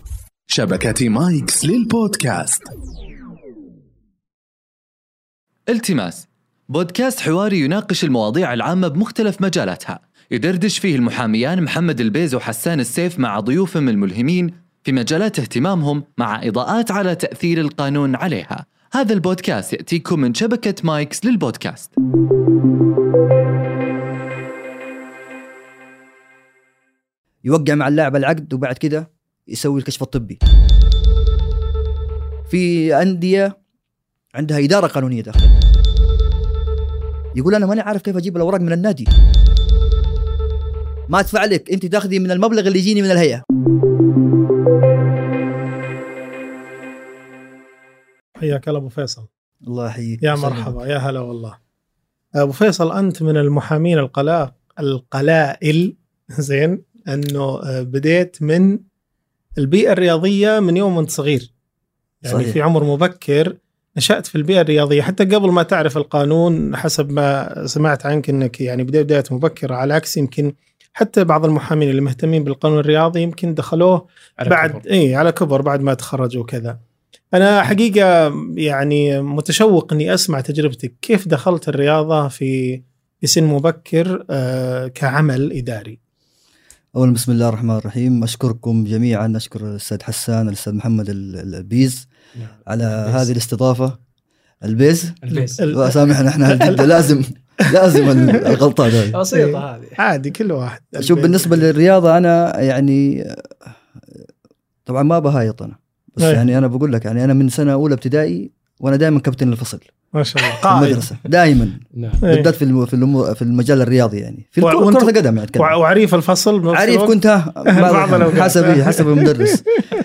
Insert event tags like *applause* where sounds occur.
شبكة مايكس للبودكاست التماس بودكاست حواري يناقش المواضيع العامة بمختلف مجالاتها يدردش فيه المحاميان محمد البيز وحسان السيف مع ضيوفهم الملهمين في مجالات اهتمامهم مع إضاءات على تأثير القانون عليها هذا البودكاست يأتيكم من شبكة مايكس للبودكاست يوقع مع اللاعب العقد وبعد كده يسوي الكشف الطبي في انديه عندها اداره قانونيه داخلها يقول انا ماني عارف كيف اجيب الاوراق من النادي ما ادفع لك انت تاخذي من المبلغ اللي يجيني من الهيئه حياك الله ابو فيصل الله يحييك يا مرحبا يا هلا والله ابو فيصل انت من المحامين القلاء القلائل *laughs* زين انه آه، بديت من البيئه الرياضيه من يوم وانت صغير يعني صحيح. صحيح. في عمر مبكر نشات في البيئه الرياضيه حتى قبل ما تعرف القانون حسب ما سمعت عنك انك يعني بدايه بدايه مبكره على عكس يمكن حتى بعض المحامين اللي مهتمين بالقانون الرياضي يمكن دخلوه على بعد كبر. نعم. اي على كبر بعد ما تخرجوا وكذا انا حقيقه يعني متشوق اني اسمع تجربتك كيف دخلت الرياضه في في سن مبكر آه، كعمل اداري اول بسم الله الرحمن الرحيم اشكركم جميعا اشكر الاستاذ حسان الاستاذ محمد ال- ال- البيز نعم. على البيز. هذه الاستضافه البيز البيس ال- سامحنا *laughs* احنا جدا لازم لازم ال- الغلطات هذه إيه. بسيطه هذه عادي كل واحد شوف بالنسبه للرياضه انا يعني طبعا ما بهايط انا بس أي. يعني انا بقول لك يعني انا من سنه اولى ابتدائي وانا دائما كابتن الفصل في ما شاء الله قائد المدرسه دائما نعم طيب. *laughs* إيه. بالذات في الم- في الم- في المجال الرياضي يعني في وع- الكرة- وأنت- كره القدم يعني أتكلم. وع- وعريف الفصل بنفس عريف الوقت؟ كنت ها *laughs* بعض ما- الأوقات. حسب إيه، حسب *laughs* المدرس